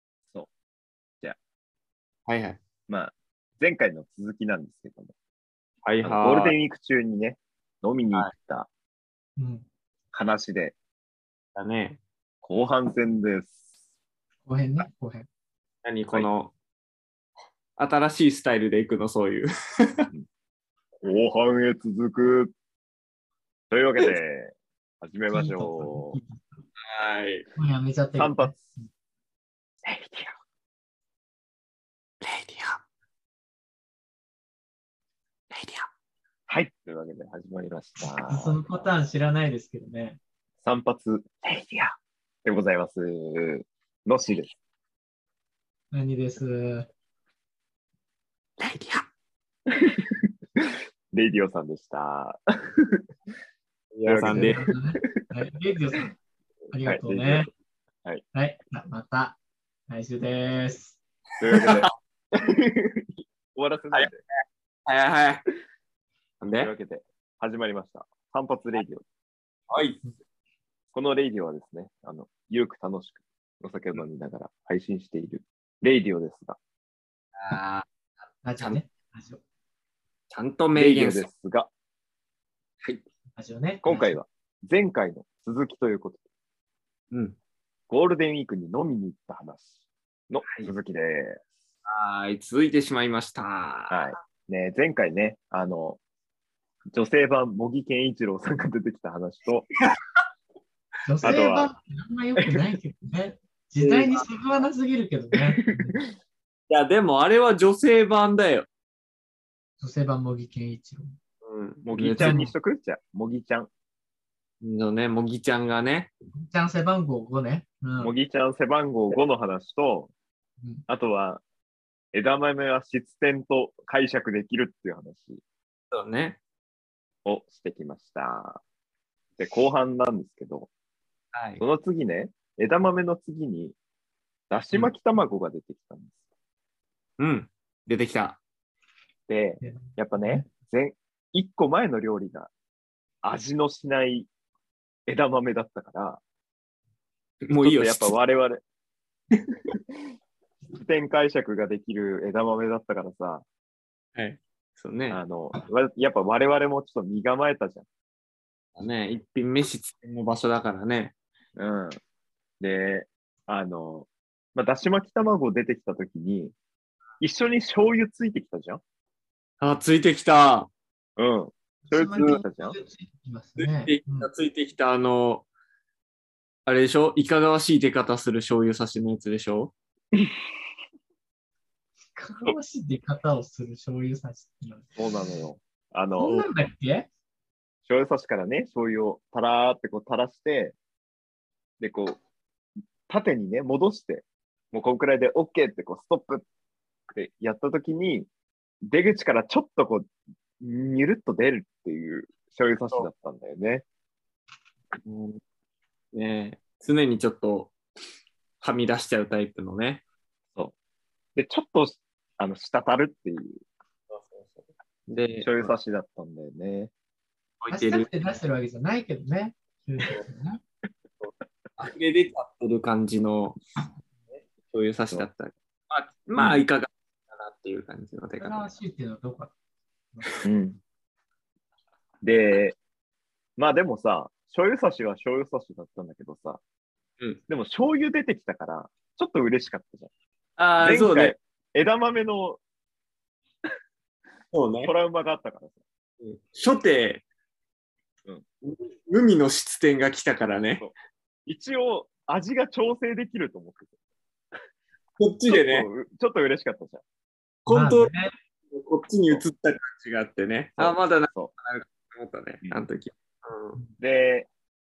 そう。じゃあはいはい。まあ、前回の続きなんですけども、はいあはのゴールデンウィーク中にね、飲みに行ったうん。話で、だね。後半戦です。後編ね、後編。何この、新しいスタイルで行くの、そういう。後半へ続く。というわけで、始めましょう。はい。もうやめちゃ ってる散髪レイディオ。レイディオ。レイディはい。というわけで、始まりました。そのパターン知らないですけどね。散髪、レイディアでございます。のしです。何です。オ。レイディレイディオさんでした。オ。皆さんで。はいレイディオさん。ありがとはういレイねディ。はい。はい。じゃあまた来週です。というわけで、 終わらせないで。はいはいはい。なんといでうわけで、始まりました。散髪レイディオ。はい。このレイディオはですね、あの、ゆるく楽しくお酒を飲みながら配信しているレイディオですが、あーラジオね。ラジオ。ちゃんとレ名イディ言オすでる。すが、ラジオね。今回は前回の続きということで、うん。ゴールデンウィークに飲みに行った話の続きではい。続いてしまいました。す。はい。ね、前回ね、あの、女性版茂木健一郎さんが出てきた話と、女性あと版はってあんま良くないけどね。時代に逆らわなすぎるけどね。いや、でもあれは女性版だよ。女性版茂木健一郎。うん。茂木ちゃんにしとくじゃあ、茂木ちゃん。のね、もぎちゃんがね。ちゃん背番号5ね。うん茂木ちゃん背番号5の話とうん、あとは、枝豆は質点と解釈できるっていう話そうね。をしてきました。で、後半なんですけど、はいそ。の次ね、枝豆の次に、だし巻き卵が出てきたんです。うん。出てきた。でうん、やっぱね、前、一個前の料理が味のしない枝豆だったから、もういいよ。ちょっとやっぱ我々、 視点解釈ができる枝豆だったからさ、そうね。あの、わやっぱ我々もちょっと身構えたじね一品飯つけの場所だからね。ゃん。うん。で、あの、まあ、だし巻き卵出てきたときに、一緒に醤油ついてきたじゃんあ、ついてきた。うん。醤油ついてきたじゃんついてきますつねいてきうんた、ついてきた。あの、あれでしょいかがわしい出方する醤油差しのやつでしょかかわしい出方をする醤油差しっていうのはそうなのよ。あの、そんなんだっけ醤油差しからね、醤油をたらーってこう垂らして、で、こう、縦にね、戻して、もうこんくらいで OK ってこう、ストップってやったときに、出口からちょっとこう、にゅるっと出るっていう醤油差しだったんだよね。うんねえ常にちょっとはみ出しちゃうタイプのね。で、ちょっと、あの、滴るっていうで、醤油差しだったんだよね。置いて出したくる。て出してるわけじゃないけどね。う溢れ出ちゃってる感じの醤油差しだった。まあ、まあ、うんいかがかなっていう感じの出かか方わ。しいっていうのはどこか。うん。で、まあでもさ、醤油差しは醤油差しだったんだけどさ、うんでも醤油出てきたから、ちょっと嬉しかったじゃん。ああ、前そうね回。枝豆のそうねトラウマがあったからさ。初手、うん無味の質点が来たからね。そう一応、味が調整できると思ってて。こっちでね、ちょっとちょっと嬉しかったじゃん。コントローまあねルこっちに移った感じがあってね。あ、まだなんかそ思ったねう、んあの時。う。で、